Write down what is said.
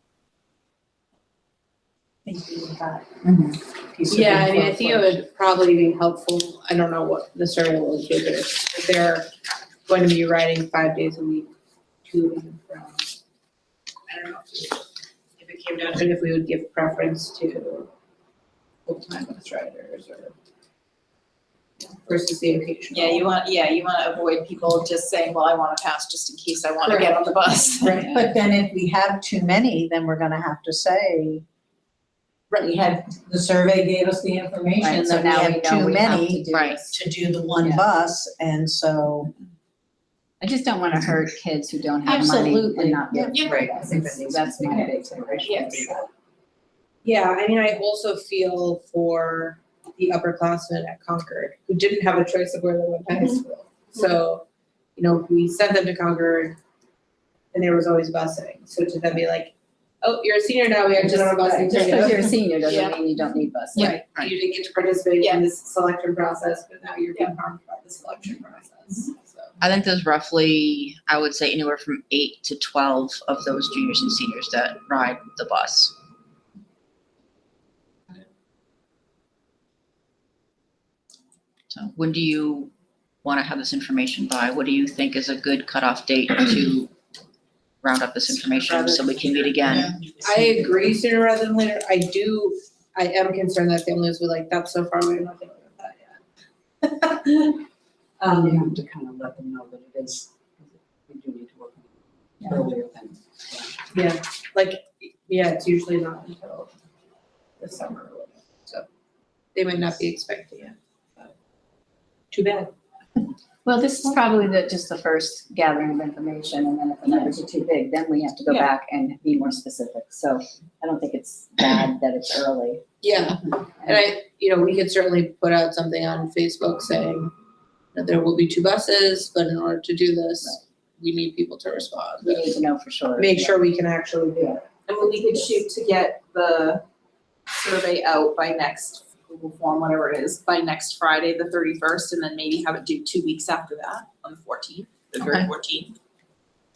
Mm-hmm. Yeah, I mean, I think it would probably be helpful. I don't know what the survey will give it. If they're going to be riding five days a week to and from. I don't know. if it- If it came down to if we would give preference to full-time bus riders or versus the occasional. Yeah, you want, yeah, you wanna avoid people just saying, well, I want a pass just in case I wanna get on the bus. Right. But then if we have too many, then we're gonna have to say, we had, the survey gave us the information Right, so that we now we have know too we have many to do right. this. to do the one Yeah. bus, and so. I just don't want to hurt kids who don't have money Absolutely. and not. be able to Yeah. afford us. It's- That's my big concern. Yes. Yeah, I mean, I also feel for the upperclassmen at Concord who didn't have a choice of where they went to high school. So, you know, we sent them to Concord and there was always busing. So to then be like, oh, you're a senior now, we actually don't have busing. Just because you're a senior Yeah. doesn't mean you don't need bus. Right, right. you didn't get to participate in this selection process, but now you're being harmed by the selection process, so. I think there's roughly, I would say anywhere from eight to twelve of those juniors and seniors that ride the bus. So when do you want to have this information by? What do you think is a good cutoff date to round up this information so we can meet again? I agree sooner rather than later. I do, I am concerned that families would like, that's so far away, I'm not dealing with that yet. Um, you Um, have to kind of let them know that it is, we do need to work on it earlier than. uh, yeah, like, yeah, it's usually not until the summer, or whatever, so they might not be expecting it. but Too bad. Well, this is probably the, just the first gathering of information, and then if the numbers are too big, then we have to go Yeah. back and be more specific. So I don't think it's bad that it's early. Yeah, and I, you know, we could certainly put out something on Facebook saying that there will be two buses, but in order to do this, we need people to respond. We need to know for sure. Make sure we can actually do it. And we could shoot to get the survey out by next Google form, whatever it is, by next Friday, the thirty-first, and then maybe have it due two weeks after that, on the fourteenth, the Okay. very fourteenth.